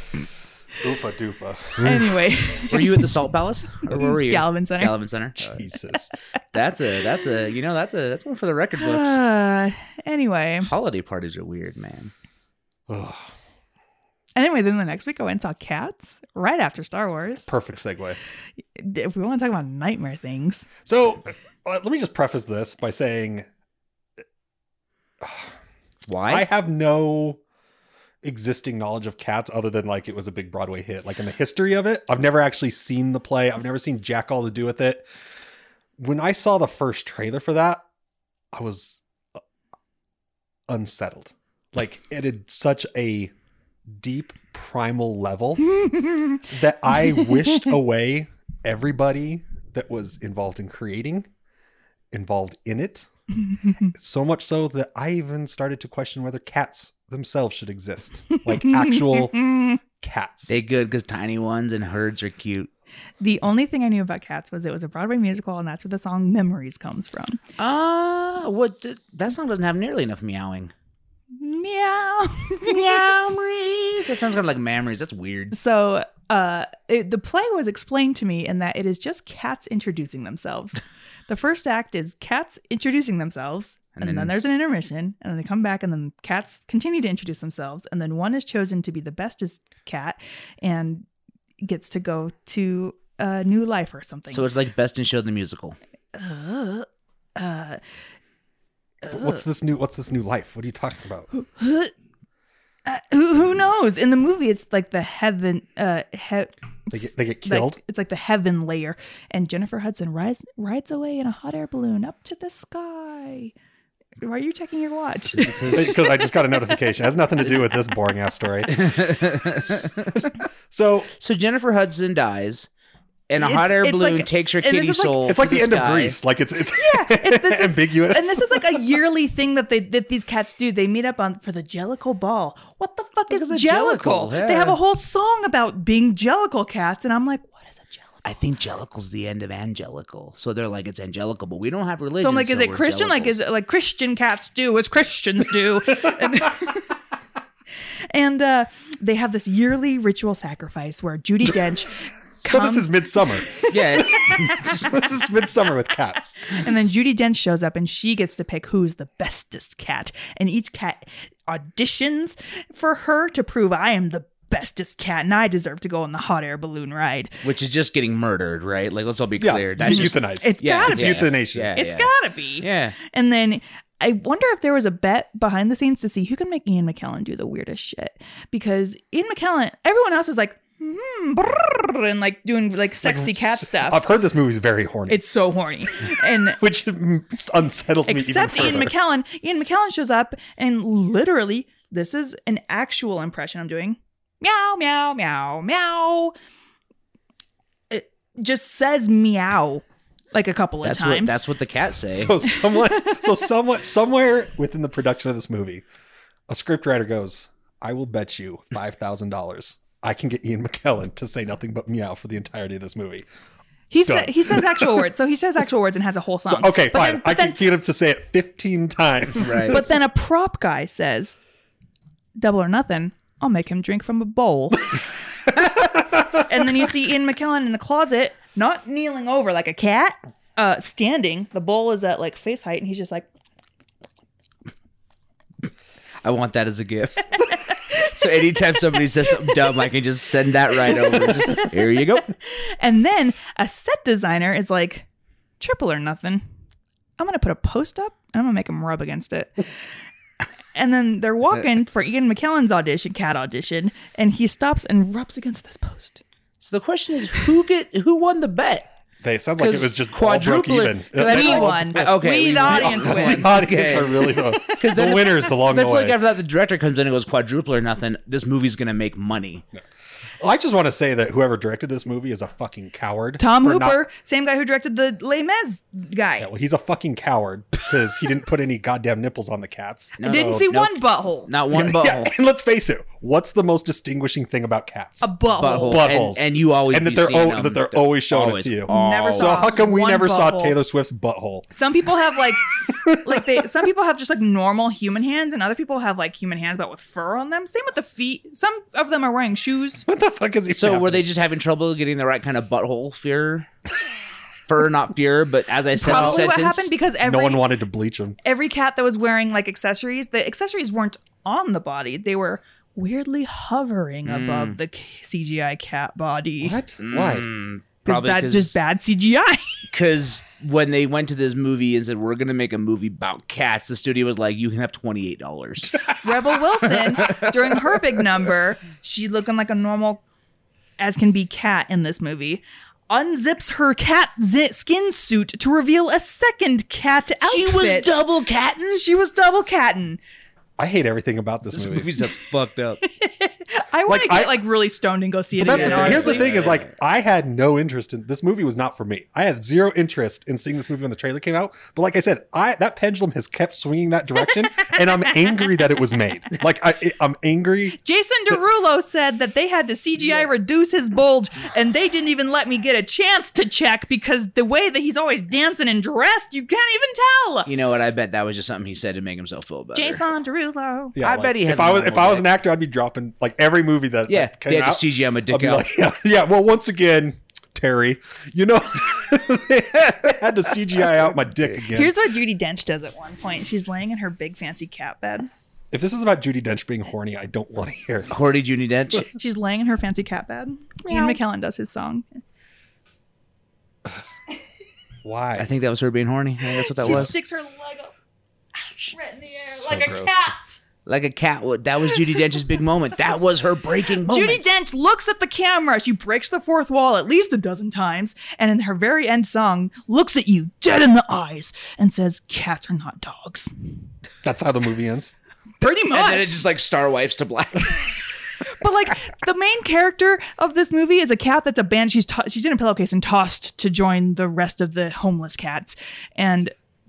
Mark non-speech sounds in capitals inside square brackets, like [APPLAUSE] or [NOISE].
oofa doofa. [LAUGHS] [LAUGHS] anyway. were you at the Salt [LAUGHS] Palace? Or where were you? Galvin Center. Galvin Center. Jesus. That's a that's a you know that's a that's one for the record books. [SIGHS] Uh, anyway, Holiday parties are weird, man. Ugh, anyway, then the next week I went and saw Cats right after Star Wars. perfect segue. If we want to talk about nightmare things, [LAUGHS] So uh, let me just preface this by saying uh, Why? I have no existing knowledge of cats other than like it was a big Broadway hit. Like in the history of it, I've never actually seen the play. I've never seen Jack all to do with it. When I saw the first trailer for that, I was uh, unsettled. Like it had such a deep primal level [LAUGHS] that I wished away everybody that was involved in creating, involved in [LAUGHS] it. so much so that I even started to question whether cats themselves should exist, like [LAUGHS] actual cats. they good because tiny ones and herds are cute. the only thing I knew about Cats was it was a Broadway musical, and that's where the song "Memories" comes from. Ah, what? th- That song doesn't have nearly enough meowing. Meow, [LAUGHS] Memories. That sounds kind of like memories. That's weird. So, uh, it, the play was explained to me in that it is just cats [LAUGHS] introducing themselves. the first act is cats introducing themselves, and, And then, then- there's an intermission, and then they come back, and then cats continue to introduce themselves, and then one is chosen to be the bestest cat, and gets to go to a new life or something. So it's like Best in Show the musical. uh, uh, But what's this new? What's this new life? What are you talking about? uh, who, who knows? In the movie, it's like the heaven. Uh, he- They get, they get like- [LAUGHS] killed. it's like the heaven layer, and Jennifer Hudson rides rides away in a hot air balloon up to the sky. Why are you checking your [LAUGHS] watch? because I just got a notification. It has nothing to do with this boring ass story. So So Jennifer Hudson dies, and a It's- hot air it's balloon like- takes her and this kitty is like- soul. it's like to the end of sky. Greece. Like it's it's [LAUGHS] it's- this is- ambiguous. and this is like a yearly thing that they that these cats do. They meet up on for the Jellicle Ball. What the fuck is is a Jellicle? Jellicle? They have Yeah. a whole song about being Jellicle cats, and I'm like, what is a Jellicle? I think Jellicle's the end of Angelical. So they're like, it's Angelical, but we don't have religion. So I'm like, is it we're Christian? Like, Jellicles. is it like Christian cats do as Christians [LAUGHS] do? and [LAUGHS] and, uh, they have this yearly ritual sacrifice where [LAUGHS] Judy Dench so this comes- is midsummer. [LAUGHS] Yeah, [LAUGHS] it's- this is midsummer with cats. And then Judy Dench shows up and she gets to pick who's the bestest cat. And each cat auditions for her to prove I am the bestest cat and I deserve to go on the hot air balloon ride. [LAUGHS] which is just getting murdered, right? Like, let's all be Yeah, clear. you just- euthanized. [LAUGHS] It's yeah, gotta it's be. yeah, euthanasia. Yeah, It's yeah. gotta be. Yeah. And then I wonder if there was a bet behind the scenes to see who can make Ian McKellen do the weirdest shit. Because Ian McKellen, everyone else was like, hmm, brrr, and like doing like sexy cat stuff. uh, I've heard this movie's very horny, it's so horny. [LAUGHS] And which [LAUGHS] mm, unsettles me. except even Ian further. McKellen. Ian McKellen shows up and literally, this is an actual impression I'm doing. meow, meow, meow, meow. It just says meow like a couple That's of times. what that's what the cat say. So somewhat, so [LAUGHS] somewhat, somewhere within the production of this movie, a scriptwriter goes, "I will bet you five thousand dollars I can get Ian McKellen to say nothing but meow for the entirety of this movie." He sa- Done. he says actual words, so he says actual words and has a [LAUGHS] whole So song. okay, But fine, then- I but can then- get him to say it fifteen times. right. but then a prop guy says, "Double or nothing." I'll make him drink from a bowl. [LAUGHS] and then you see Ian McKellen in the closet, not kneeling over like a cat, uh, standing. The bowl is at like face height, and he's just like, I want that as a [LAUGHS] gift. so anytime somebody says something dumb, I can just send that right over. Just, here you go. And then a set designer is like, triple or nothing. I'm going to put a post up and I'm going to make him rub against it. [LAUGHS] and then they're walking for Ian McKellen's audition, cat audition, and he stops and rubs against this post. So the question is, who get who won the bet? [LAUGHS] They it sounds like it 'Cause was just quadruple quadruple it- even. They I mean, We all- won. okay, we, we the won. [LAUGHS] [LAUGHS] audience, The won. audience Okay. are [LAUGHS] really the, then the if- [LAUGHS] winners along Because I the feel way. like after that, the director comes in and goes quadruple or nothing. This movie's gonna make money. I just want to say that whoever directed this movie is a fucking coward. Tom for Hooper, not- same guy who directed the Les Mis guy. Yeah, well, he's a fucking coward because he didn't put any goddamn nipples on the cats. I didn't So- see no. one butthole. Not one butthole. Yeah, and let's face it, what's the most distinguishing thing about cats? A butthole. Butthole. Buttholes. And, and you always And that be they're seeing al- them. that they're always showing it to you. Never Oh. so saw how come we one never saw butthole. Taylor Swift's butthole? Some people have [LAUGHS] like, like they. Some people have just like normal human hands, and other people have like human hands but with fur on them. Same with the feet. Some of them are wearing shoes. What the fuck is he? So were they just having trouble getting the right kind of butthole fear? [LAUGHS] Fur, not fear, but as I said, the Probably what sentence. happened because every no one wanted to bleach him. every cat that was wearing like accessories, the accessories weren't on the body; they were weirdly hovering above the c- CGI cat body. Hmm. What? Mm, 'Cause probably that's just bad CGI. Because when they went to this movie and said we're gonna make a movie about cats, the studio was like, "You can have twenty eight dollars." Rebel Wilson during her big number, she looking like a normal as can be cat in this movie. Unzips her cat zi- skin suit to reveal a second cat outfit. catting. She was double catting. I hate everything about this, [LAUGHS] This movie. movie's that's fucked up. I want to Like, get I- like really stoned and go see it But that's again. the thing. here's the honestly. thing is like I had no interest in this movie was not for me. I had zero interest in seeing this movie when the trailer came out. But like I said, I that pendulum has kept swinging that [LAUGHS] direction, and I'm angry that it was made. Like I, I'm angry. Jason Derulo said that they had to CGI reduce his bulge, and they didn't even let me get a chance to check because the way that he's always dancing and dressed, you can't even tell. You know what? I bet that was just something he said to make himself feel better. Jason Derulo. Yeah, I like, bet he has If I was normal if I was dick. an actor, I'd be dropping like every movie that Yeah, that they came had out. to CGI my I'd dick be out. like, [LAUGHS] yeah, yeah, well, once again, Terry, you know, [LAUGHS] they had to CGI out my [LAUGHS] dick again. Here's what Judy Dench does at one point. She's laying in her big fancy cat bed. if this is about Judy Dench being horny, I don't want to hear it. Cordy Judy Dench. She's laying in her fancy cat bed. Ian McKellen does his song. Why? I think that was her being horny. I think that's what that she was. sticks her leg up right in the air like a gross. cat. like a cat. would. That was Judy Dench's big moment. That was her breaking moment. Judy Dench looks at the camera. She breaks the fourth wall at least a dozen times, and in her very end song, looks at you dead in the eyes and says, "Cats are not dogs." That's how the movie ends. Pretty and then it much. just like star wipes to black. but like the main character of this movie is a cat that's abandoned. She's to- she's in a pillowcase and tossed to join the rest of the homeless cats. And